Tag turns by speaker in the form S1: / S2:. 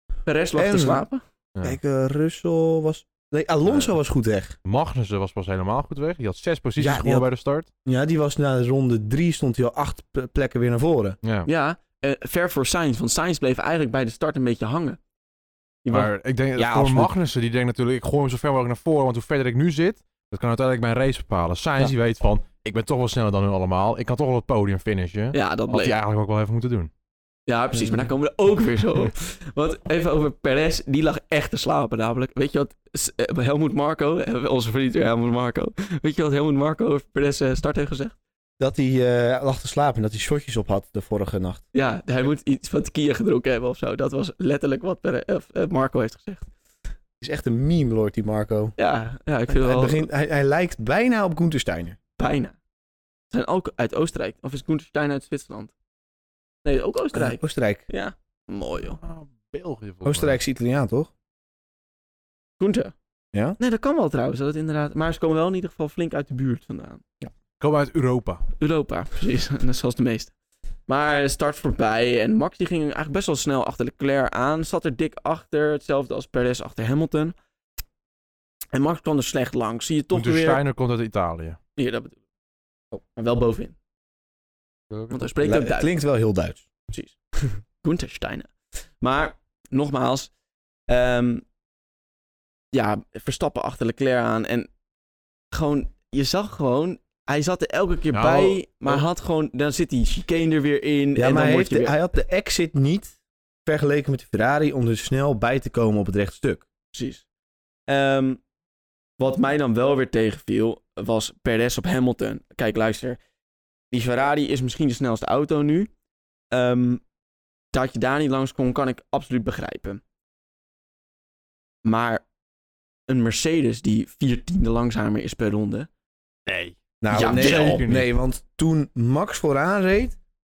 S1: Perez lag
S2: En-
S1: te slapen.
S3: Ja.
S2: Kijk, eh, Russell was... Nee, Alonso
S3: Eh.
S2: was goed weg.
S3: Magnussen was pas helemaal goed weg. Die had zes posities
S2: Ja, die
S3: gewonnen
S2: had-
S3: bij de start.
S2: Ja, die was na ronde drie stond hij al acht p- plekken weer naar voren.
S3: Ja.
S1: Ja, eh, ver voor Sainz. Want Sainz bleef eigenlijk bij de start een beetje hangen. Die was-
S3: Maar ik denk,
S2: Ja,
S3: voor
S2: absoluut.
S3: Magnussen, die denkt natuurlijk, ik gooi hem zo ver mogelijk naar voren, want hoe verder ik nu zit, dat kan uiteindelijk mijn race bepalen. Sainz,
S2: Ja.
S3: die weet van, ik ben toch wel sneller dan hun allemaal, ik kan toch wel het podium finishen.
S1: ja, dat
S3: Had hij
S1: bleef.
S3: eigenlijk ook wel even moeten doen.
S1: Ja, precies. Maar daar komen we er ook weer zo op. Want even over Perez. Die lag echt te slapen namelijk. Weet je wat S- eh, Helmoet Marco, eh, onze vriend weer Helmoet Marco. Weet je wat Helmoet Marco over Perez eh, start heeft gezegd?
S2: Dat hij eh, lag te slapen en dat hij shotjes op had de vorige nacht.
S1: Ja, hij moet iets van tequila gedronken hebben of zo. Dat was letterlijk wat Perez, of, eh, Marco heeft gezegd.
S2: Is echt een meme, Lord, die Marco.
S1: Ja, ja ik
S2: Hij,
S1: vind het wel
S2: begint, hij, hij lijkt bijna op Gunther Steiner.
S1: bijna. Ze zijn ook uit Oostenrijk. Of is Koenstein uit Zwitserland? Nee, ook Oostenrijk.
S2: Eh, Oostenrijk.
S1: Ja, mooi joh.
S3: Ah, België volgens mij.
S2: Oostenrijkse Italiaan, toch?
S1: Koente.
S2: Ja?
S1: Nee, dat kan wel trouwens. Dat het inderdaad... Maar ze komen wel in ieder geval flink uit de buurt vandaan.
S3: Komen uit Europa.
S1: Europa, precies. Net zoals de meeste. Maar start voorbij en Max die ging eigenlijk best wel snel achter Leclerc aan. Zat er dik achter, hetzelfde als Perez achter Hamilton. En Max kwam er slecht langs. Zie je toch
S3: Gunther
S1: weer...
S3: Steiner komt uit Italië.
S1: Hier, dat bedoel ik. Oh, Maar wel bovenin, want hij spreekt ook
S2: Het
S1: Duits.
S2: klinkt wel heel Duits.
S1: Precies. Gunther Steiner. Maar, nogmaals, ehm, ja, Verstappen achter Leclerc aan. En gewoon, je zag gewoon, hij zat er elke keer
S3: Ja,
S1: bij, maar
S3: oh.
S1: had gewoon, dan zit die chicane er weer in.
S2: Nou, Ja,
S1: en
S2: maar
S1: dan
S2: hij,
S1: word
S2: heeft
S1: je
S2: de-
S1: weer...
S2: hij had de exit niet vergeleken met de Ferrari om er snel bij te komen op het rechte stuk.
S1: Precies. Ehm, wat mij dan wel weer tegenviel, was Perez op Hamilton. Kijk, luister. Die Ferrari is misschien de snelste auto nu. Ehm, dat je daar niet langs kon, kan ik absoluut begrijpen. Maar een Mercedes die vier tiende langzamer is per ronde.
S3: Nee.
S2: Nou,
S1: Ja,
S2: nee,
S1: zeker
S2: nee,
S3: niet.
S2: nee, want toen Max vooraan reed,